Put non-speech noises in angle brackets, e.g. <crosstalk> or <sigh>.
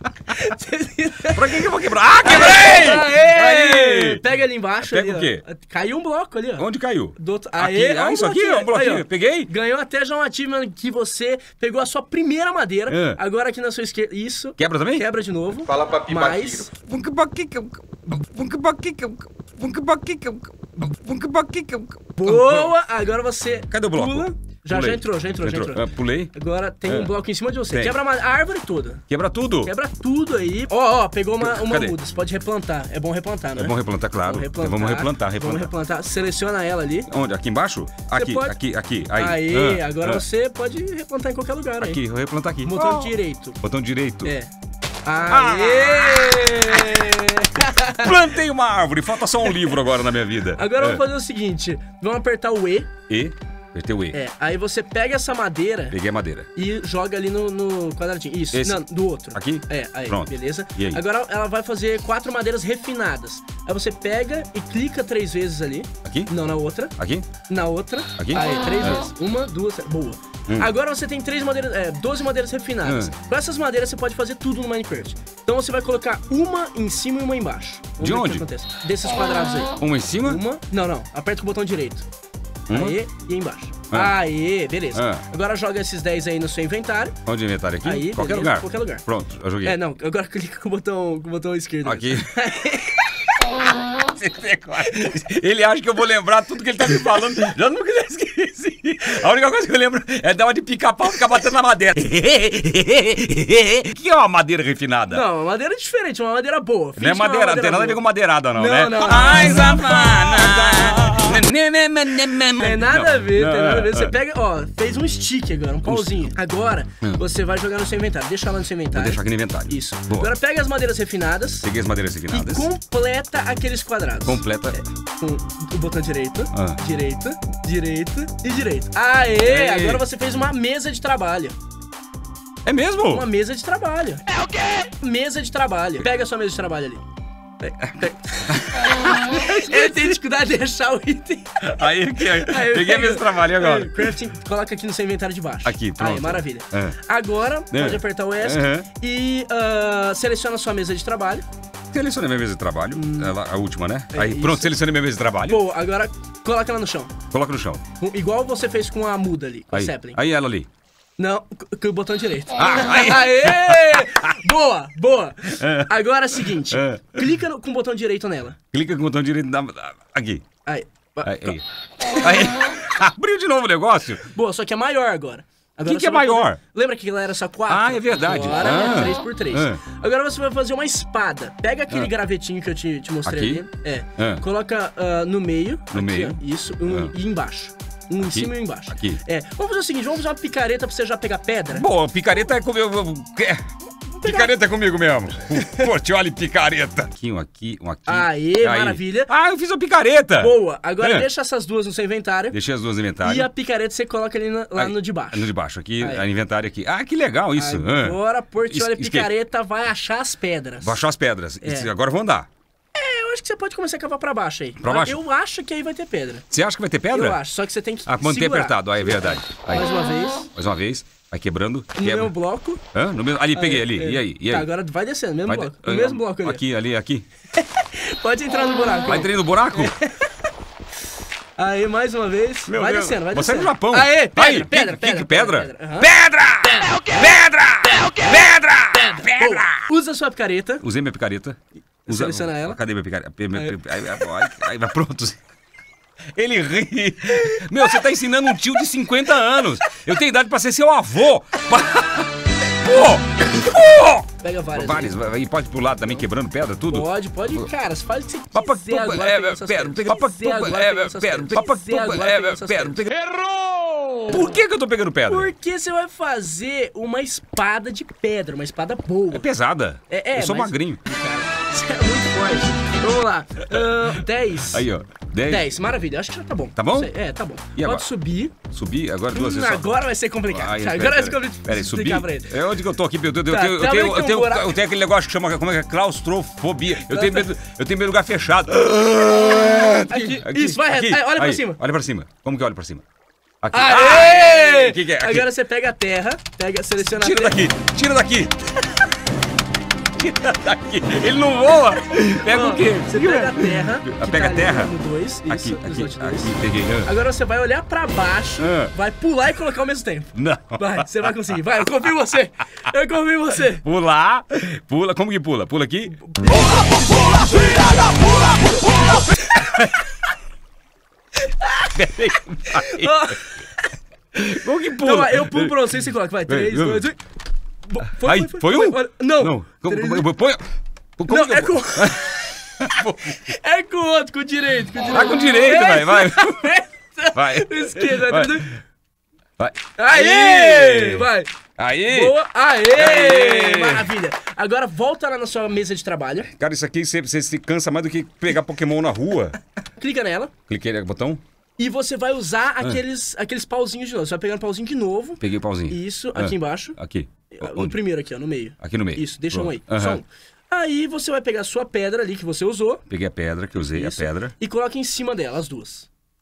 <laughs> Pra que que eu vou quebrar? Ah, quebrei! Aê! Aí! Pega ali embaixo. Pega ali, o quê? Ó. Caiu um bloco ali, ó. Onde caiu? Do outro... Aqui, Aê, ah, ó, isso aqui, ó, um bloquinho. Aí. Peguei? Ganhou até já um achievement que você pegou a sua primeira madeira. É. Agora aqui na sua esquerda. Isso. Quebra também? Quebra de novo. Fala pra Mais. Boa! Agora você. Cadê o bloco? Pula. Já, Pulei. já entrou, já entrou, já entrou. Ah, pulei. Agora tem É. um bloco em cima de você. Tem. Quebra a árvore toda. Quebra tudo. Quebra tudo aí. Ó, ó, pegou uma, uma Cadê? muda. Você pode replantar. É bom replantar, né? É bom replantar, claro. Vamos replantar. Vamos replantar, replantar. Vamos replantar. Seleciona ela ali. Onde? Aqui embaixo? Aqui, pode- aqui, aqui. Aí. Aí, Ah, agora ah. você pode replantar em qualquer lugar aí. Aqui, vou replantar aqui. Botão Oh. direito. Botão direito. É. Aê! <laughs> Plantei uma árvore, falta só um livro agora na minha vida. Agora é. vamos fazer o seguinte: vamos apertar o E. E, É. Aí você pega essa madeira Peguei a madeira. e joga ali no, no quadradinho. Isso. Esse? Não, do outro. Aqui? É, aí, Pronto. beleza? E aí? Agora ela vai fazer quatro madeiras refinadas. Aí você pega e clica três vezes ali. Aqui? Não, na outra. Aqui? Na outra. Aqui? Aí, três É. vezes. Uma, duas, três. Boa. Hum. Agora você tem três madeiras, é, 12 madeiras refinadas. Hum. Com essas madeiras você pode fazer tudo no Minecraft. Então você vai colocar uma em cima e uma embaixo. Vamos De onde? Que acontece. Desses quadrados aí. Uma em cima? Uma. Não, não. Aperta com o botão direito. Uma? Aí e embaixo. Ah. Aê, beleza. Ah. Agora joga esses 10 aí no seu inventário. Onde inventário aqui? Aí, qualquer beleza, lugar. qualquer lugar. Pronto, eu joguei. É, não, agora clica com o botão, com o botão esquerdo. Aqui. <laughs> ele acha que eu vou lembrar tudo que ele tá me falando. Já nunca já esqueci. A única coisa que eu lembro é dar uma de pica-pau e ficar batendo na madeira. O <laughs> que é uma madeira refinada? Não, uma madeira é diferente, uma madeira boa. Não é Finge uma madeira, não tem nada a ver com madeirada, não, Não, né? não, não. Ai, safada! Tem nada a ver, tem nada a ver. é, Você é. pega, ó, fez um stick agora, um pauzinho. Agora, você vai jogar no seu inventário. Deixa lá no seu Hum. Vou inventário. deixar aqui no inventário. Isso. Boa. Agora pega as madeiras refinadas Peguei as madeiras e refinadas. completa aqueles quadrados. Completa. Com o botão direito, Ah. direito, direito e direito. Aê! Ei. Agora você fez uma mesa de trabalho. É mesmo? Uma mesa de trabalho. É o quê? Mesa de trabalho. Pega a sua mesa de trabalho ali. Pe- pe- <laughs> <laughs> Ele tem dificuldade de achar o item. Aí, aqui, Aí, peguei pega- mesmo trabalho agora. Aí, crafting, coloca aqui no seu inventário de baixo. Aqui, pronto. Aí, maravilha. É. Agora, É. pode apertar o ESC Uhum. e ah, seleciona a sua mesa de trabalho. Selecionei minha mesa de trabalho. Ela, a última, né? É Aí, isso. pronto, selecionei minha mesa de trabalho. Boa, agora coloca ela no chão. Coloca no chão. Igual você fez com a muda ali, com Aí, Zeppelin. aí ela ali. Não, com o botão direito. Ah. <laughs> Aê! Boa, boa. É. Agora é o seguinte, É. clica no- com o botão direito nela. Clica com o botão direito da. Aqui. Aí. Aí. aí. <laughs> Abriu de novo o negócio. Boa, só que é maior agora. Agora Que que é maior? poder- Lembra que ela era só 4? Ah, é verdade. Agora Ah. é 3x3. Ah. Agora você vai fazer uma espada. Pega aquele Ah. gravetinho que eu te, te mostrei Aqui? ali. É. Ah. Coloca ah, no meio. No aqui, meio. ó, isso. Um, Ah. E embaixo. Um em cima e um embaixo. Aqui. É. Vamos fazer o seguinte: vamos fazer uma picareta pra você já pegar pedra. Bom, picareta é como eu. eu- é, Picareta é comigo mesmo. <laughs> Portioli picareta. Aqui, um aqui, um aqui. Aê, maravilha. Ah, eu fiz uma picareta. Boa. Agora É. deixa essas duas no seu inventário. Deixei as duas no inventário. E a picareta você coloca ali na- lá Aí, no de baixo. No de baixo, aqui, Aí. a inventário aqui. Ah, que legal isso. ah. Agora, Isso- isso Picareta vai achar as pedras. Baixou as pedras. É. Isso, Agora eu vou andar. Eu acho que você pode começar a cavar pra baixo aí. Pra baixo? Eu acho que aí vai ter pedra. Você acha que vai ter pedra? Eu acho, só que você tem que Ah, manter segurar. apertado. Ah, é verdade. Aí. Mais uma vez. Mais uma vez. Vai quebrando. No Quebra. mesmo bloco. Hã? No mesmo... Ali, peguei Aí, ali. é. E aí? E aí? Tá, agora vai descendo, mesmo Vai bloco. de- No mesmo bloco ali. Aqui, ali, aqui. <laughs> Pode entrar no buraco. Vai ó. entrei no buraco? <laughs> Aí, mais uma vez. Meu vai Deus. descendo, vai Você é descendo. do Japão. Aê, pedra, Aí, pedra, que- pedra, que pedra? pedra. Aham. Pedra! Pedra! Pedra! Pedra! Boa. Usa a sua picareta. Usei minha picareta. Usa... Seleciona ela. Cadê minha picareta? Aí. vai pronto. <laughs> Ele ri. Meu, você tá ensinando um tio de 50 anos. Eu tenho idade pra ser seu avô. <laughs> Pô! Pô! Pega várias. Vários. aí. E pode pular também, quebrando pedra, tudo? Pode, pode. Cara, você faz o que você Papa- quiser agora. é, pera, é, pera, é, pera, pedras. pega- Por que que eu tô pegando pedra? Porque você vai fazer uma espada de pedra, uma espada boa. É pesada. É, é, eu sou mas- magrinho. Cara, Vamos lá. 10. Aí, ó. 10. 10, maravilha. Acho que já tá bom. Tá bom? É, tá bom. E agora? Pode subir. Subi, agora duas Hum, vezes agora vai ser complicado. Ai, agora vai ser complicado. Pera aí, subi. explicar pra ele. É onde que eu tô aqui? Eu, tenho- eu, Tá, tenho- eu tá tenho, eu, tenho, um buraco- eu tenho aquele negócio que chama como é é? claustrofobia. Eu tenho medo, eu tenho medo de lugar fechado. Aqui, isso, vai reto. Aí, olha pra aí, cima. Olha pra cima. Como que olha pra cima? Aqui. Aê! O que, que é? Aqui. Agora você pega a terra, pega, seleciona a Tira terra. daqui, tira daqui. <laughs> Daqui. Ele não voa. Pega o quê? Você pega a terra. Ah, pega tá a terra? No 2, isso, Aqui, aqui, dois. aqui, peguei. Ah. Agora você vai olhar pra baixo, Ah. vai pular e colocar ao mesmo tempo. Não. Vai, você vai conseguir. Vai, eu confio em você. Eu confio em você. Pular, pula, como que pula? Pula aqui. Peraí, vai. Como que Então, pula? vai, eu pulo pra você e você coloca. Vai, 3, Vai, 2, 1. Foi, Aí, foi um? olha- Não. Não. Como, como, Não, é com. <laughs> é com o outro, com o direito. Com o direito. Vai com direito, vai, vai. Vai. Esquerda, Vai. Vai. Aê! Vai. Aí! Boa. Aê! Aê! Maravilha. Agora volta lá na sua mesa de trabalho. Cara, isso aqui você, você se cansa mais do que pegar Pokémon na rua. Clica nela. Cliquei no botão, E você vai usar Ah. aqueles, aqueles pauzinhos de novo. Você vai pegar um pauzinho de novo. peguei o pauzinho. Isso, Ah. aqui embaixo. Aqui. No Onde? primeiro aqui, ó, no meio. Aqui no meio. Isso, deixa um aí. Pronto. Só um. Aí você vai pegar a sua pedra ali que você usou. Peguei a pedra que eu usei, Isso. a pedra. E coloca em cima dela, as duas.